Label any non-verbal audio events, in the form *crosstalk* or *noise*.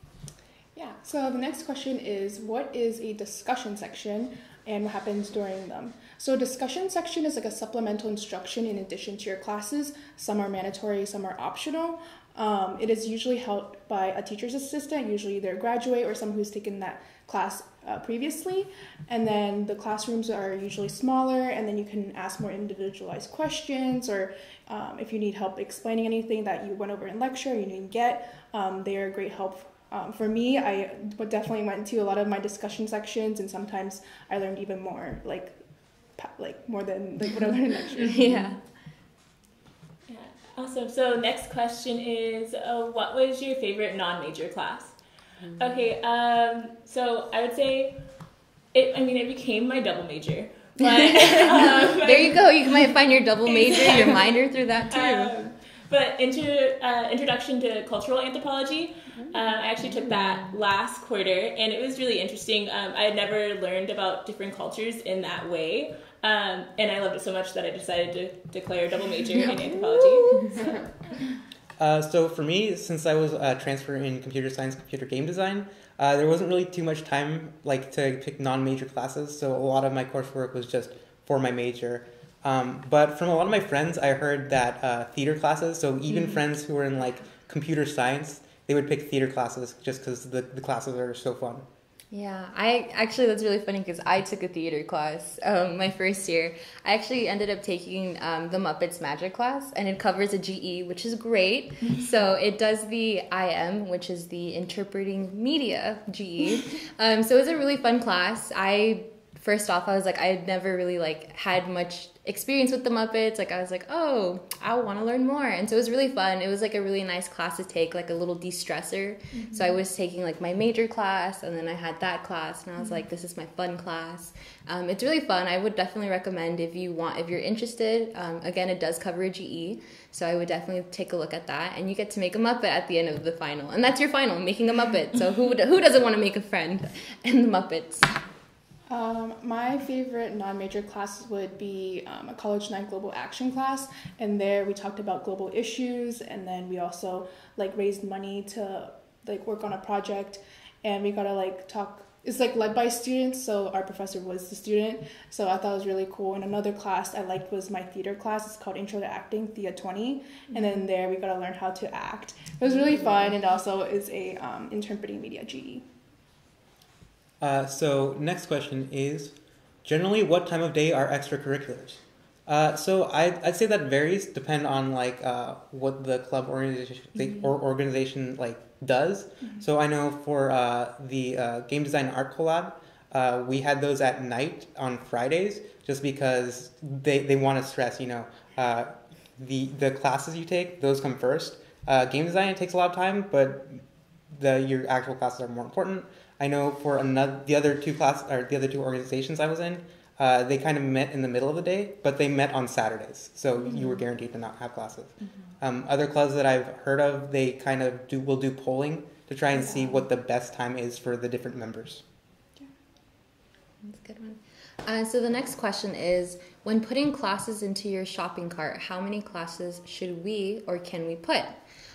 So the next question is what is a discussion section and what happens during them? So, discussion section is like a supplemental instruction in addition to your classes. Some are mandatory, some are optional. Um, it is usually held by a teacher's assistant, usually either a graduate or someone who's taken that class uh, previously. And then the classrooms are usually smaller, and then you can ask more individualized questions, or um, if you need help explaining anything that you went over in lecture, you didn't get, um, they are a great help um, for me, I definitely went to a lot of my discussion sections, and sometimes I learned even more. Like like more than like what I learned next year. *laughs* yeah. Yeah, awesome. So next question is, uh, what was your favorite non-major class? Okay, um, so I would say, it. I mean, it became my double major, but *laughs* um, There you go. You might find your double major, your minor through that too. But intro, uh, introduction to cultural anthropology, Mm-hmm. um, I actually took that last quarter, and it was really interesting. Um, I had never learned about different cultures in that way, um, and I loved it so much that I decided to declare a double major in *laughs* anthropology. So, *laughs* Uh, so for me, since I was uh, transferring in computer science, computer game design, uh, there wasn't really too much time like to pick non-major classes. So a lot of my coursework was just for my major. Um, but from a lot of my friends, I heard that uh, theater classes. So even friends who were in like computer science, they would pick theater classes just because the, the classes are so fun. Yeah, I actually that's really funny because I took a theater class um, my first year. I actually ended up taking um, the Muppets Magic class, and it covers a GE, which is great. *laughs* so it does the IM, which is the Interpreting Media GE. *laughs* Um, so it was a really fun class. I first off, I was like, I had never really like had much experience with the Muppets. Like I was like, oh, I want to learn more, and so it was really fun. It was like a really nice class to take, like a little de-stressor. So I was taking like my major class, and then I had that class, and I was like, this is my fun class. Um, it's really fun. I would definitely recommend if you want, if you're interested. Um, again, it does cover a GE, so I would definitely take a look at that, and you get to make a Muppet at the end of the final, and that's your final, making a Muppet. So who would, who doesn't want to make a friend in the Muppets? Um, my favorite non-major class would be um, a College Nine Global Action class, and there we talked about global issues, and then we also like raised money to like work on a project, and we gotta like talk. It's like led by students, so our professor was the student, so I thought it was really cool. And another class I liked was my theater class. It's called Intro to Acting, Thea Twenty, and then there we gotta learn how to act. It was really fun, and also is a um, interpreting media. GE. Uh, so next question is, generally, what time of day are extracurriculars? Uh, so I'd, I'd say that varies, depend on like uh, what the club organization the or organization like does. So I know for uh, the uh, game design art collab, uh, we had those at night on Fridays, just because they, they want to stress, you know, uh, the the classes you take, those come first. Uh, game design it takes a lot of time, but the your actual classes are more important. I know for another the other two class or the other two organizations I was in, uh, they kind of met in the middle of the day, but they met on Saturdays, so you were guaranteed to not have classes. Um, other clubs that I've heard of, they kind of do will do polling to try and see what the best time is for the different members. That's a good one. Uh, so the next question is when putting classes into your shopping cart, how many classes should we or can we put?